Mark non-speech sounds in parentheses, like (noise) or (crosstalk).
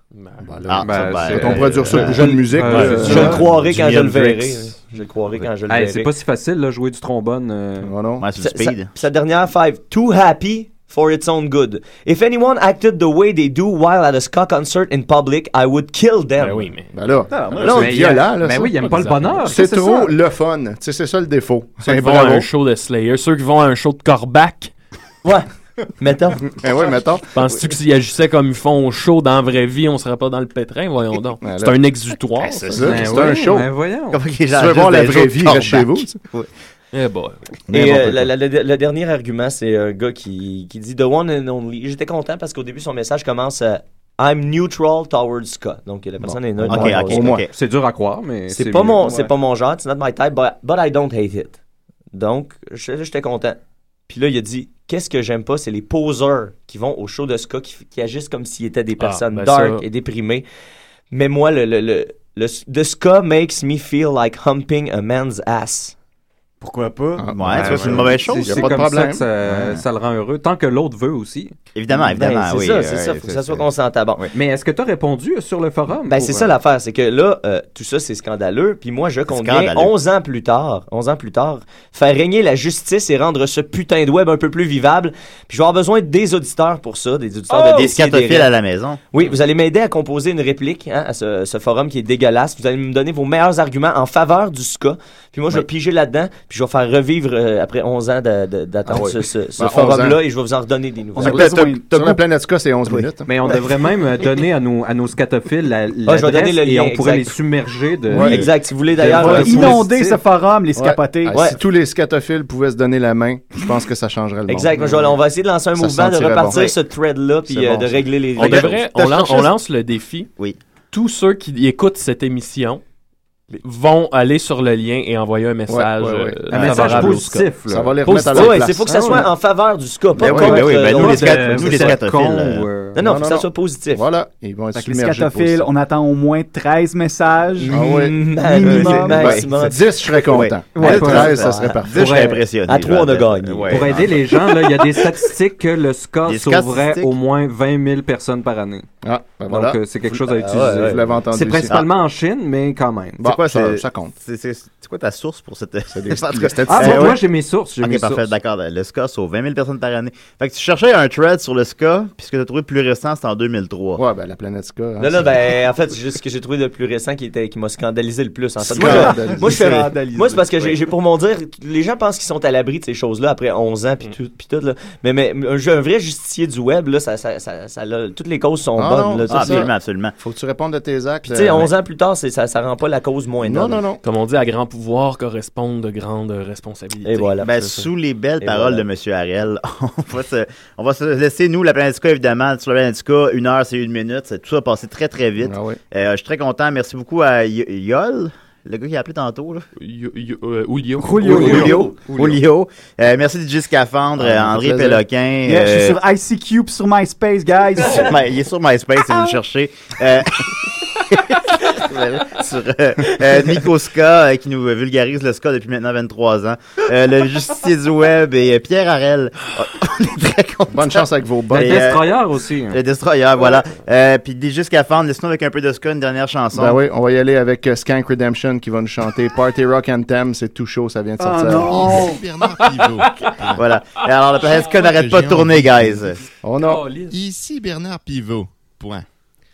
Ah, ben, c'est- on pourrait dire ça pour jouer de musique, là. je le croirai quand je le verrai. Hendrix. Je le croirai quand je le Hey, verrai. c'est pas si euh, facile, là, jouer du trombone. Sa- Sa, sa dernière five. Too happy for its own good. If anyone acted the way they do while at a ska concert in public, I would kill them. oui, mais. Ben là, là, on est violent. Ben Là, ça. Ah, C'est trop le fun. Tu sais, c'est ça le défaut. Ceux C'est qui un vont à un bravo. show de Slayer, ceux qui vont à un show de Corbac. Ouais. (laughs) Mettons. Ben ouais, mettons. Penses-tu que s'ils agissaient comme ils font au show dans la vraie vie, on serait pas dans le pétrin? Voyons donc. Ben C'est là. un exutoire. Ben, c'est ça, c'est un show. ben Comment que les gens Tu veux voir la agissent vraie des vie, shows de reste chez vous, Corbac. tu sais. Eh boy. Et N'importe euh, quoi. la- la- la- le dernier argument, c'est un gars qui, qui dit The One and Only. J'étais content parce qu'au début, son message commence à I'm neutral towards Ska. Donc la personne est neutre. Ok, towards ok, Ska. au moins. C'est dur à croire, mais C'est c'est pas, mieux. mon- Ouais. c'est pas mon genre, it's not my type, but, but I don't hate it. Donc, je- j'étais content. Puis là, il a dit Qu'est-ce que j'aime pas, c'est les poseurs qui vont au show de Ska, qui, qui agissent comme s'ils étaient des Ah, personnes ben dark ça. et déprimées. Mais moi, le, le, le, le- the Ska makes me feel like humping a man's ass. Pourquoi pas? Ah, Ouais, tu vois, c'est une mauvaise chose. C'est comme ça que ça, ça le rend heureux, tant que l'autre veut aussi. Évidemment, évidemment, Ben, c'est oui. ça, euh, c'est ça, oui, faut que ça soit consentable. Mais est-ce que tu as répondu sur le forum? Ben, pour, c'est ça euh, l'affaire, c'est que là, euh, tout ça, c'est scandaleux. Puis moi, je conviens, Scandaleux. 11 ans plus tard, 11 ans plus tard, faire régner la justice et rendre ce putain de web un peu plus vivable. Puis je vais avoir besoin des auditeurs pour ça, des auditeurs Oh! de Des scatophiles Décidérés. à la maison. Oui, vous allez m'aider à composer une réplique hein, à ce, ce forum qui est dégueulasse. Vous allez me donner vos meilleurs arguments en faveur du SCA. Puis moi, je vais piger là-dedans, puis je vais faire revivre, euh, après 11 ans de- de- d'attente, Ah oui. ce, ce- ce Ben, 11 ans. forum-là, et je vais vous en redonner des nouvelles. Sur la- Sur la planète Ska, c'est 11 minutes. hein? Mais on devrait même (laughs) euh, donner à nos, à nos scatophiles la, Ah, je vais donner l'adresse le et lien, on pourrait exact. les submerger de... Oui, exact. Si vous voulez, de- d'ailleurs, euh, de- inonder positifs. euh, ce forum, les Ouais. scapotés. Ah, Si tous les scatophiles pouvaient se donner la main, je pense que ça changerait le monde. Exact, moi, je vais- on va essayer de lancer un Ça mouvement, de sentirait repartir bon. ce thread-là, puis C'est euh, bon, de ça. régler les... On, les- devrait, on, lance, on lance le défi. Oui. Tous ceux qui écoutent cette émission vont aller sur le lien et envoyer un message, ouais, ouais. euh, Un message favorable au positif, Ska. là. Ça va les remettre à leur Ouais, place. c'est faut que ça Ah, soit ouais. en faveur du ska, pas Ben oui, contre ben oui, ben euh, nous, les l'autre, scat- euh, nous, c'est les ça, scatophiles, con euh, ou, euh, Non, non, faut que ça soit positif. Voilà, ils vont être Fait que les submergés. scatophiles, on attend au moins 13 messages. Ah ouais. (laughs) Mm. Minimum. Ben, 10, je serais content. Ouais. Le 13, ça serait parfait. Pour- À trois, on a gagné. Pour aider les gens, là, il y a des statistiques que le SCA Des sauverait statistiques. au moins 20 000 personnes par année. Ah, ben voilà. Donc, euh, c'est quelque Vous- chose à ah, utiliser. ouais, ouais. Vous l'avez entendu C'est ici. principalement en Chine, mais quand même. C'est quoi, c'est- compte. C'est c'est- c'est quoi ta source pour cette. (laughs) des- cette- des statistiques. Ah, moi, ouais. j'ai mes sources, j'ai Ok, mes parfait, sources. d'accord. Le SCA sauve 20 000 personnes par année. Fait que tu cherchais un thread sur le SCA, puis ce que tu as trouvé plus récent, c'est en 2003. Ouais, ben la planète SCA. hein, Non, c'est- non, ben, en fait, c'est juste ce que j'ai trouvé de plus récent qui, était, qui m'a scandalisé le plus. En fait. Moi, Scandalisé. je- moi, je fais- Scandalisé. moi, c'est parce que j'ai- j'ai pour mon dire, les gens pensent qu'ils sont à l'abri de ces choses-là après 11 ans, Mm. puis tout, puis tout, là. Mais, mais un, un vrai justicier du web, là, ça, ça, ça, ça- là, toutes les causes sont Ah, bonnes. non, là, c'est ça. tu sais. Faut que tu répondes de tes actes. Puis, tu sais, euh, 11 ans plus tard, c'est- ça, ça rend pas la cause chose moins Non, noble. non, non. Comme on dit, à grand pouvoir correspondent de grandes responsabilités. Et voilà. Ben, sous les belles Et paroles voilà. de M. Harel, (laughs) on va, se, on va se laisser, nous, la planète du cas, évidemment, sur la planète du cas, une heure, c'est une minute. C'est- Tout ça a passé très, très vite. Ah Euh, je suis très content. Merci beaucoup à Y- Yol, le gars qui a appelé tantôt. Là. Julio. Julio. Julio. Julio. Euh, merci DJ Scaphandre, Ah, euh, Ah, André Péloquin. Yeah, Je suis euh, sur ICQ puis sur MySpace, guys. (laughs) sur My- il est sur MySpace, si vous le cherchez. Euh, (laughs) sur euh, euh, Nico Ska, euh, qui nous vulgarise le Ska depuis maintenant 23 ans. Euh, le justicier du web et euh, Pierre Harel. (laughs) On est très contents. Bonne chance avec vos bottes. Et, euh, Le Destroyer aussi. hein. Le Destroyer, voilà. Euh, Puis DJ Scaphandre, laissez-nous avec un peu de Ska, une dernière chanson. Ben oui, on va y aller avec euh, Skank Redemption qui va nous chanter Party Rock Anthem. C'est tout chaud, ça vient de Ah sortir. Oh, non! (laughs) voilà. Et alors, le planète Ska n'arrête pas de tourner, guys. On a... Ici Bernard Pivot. Point.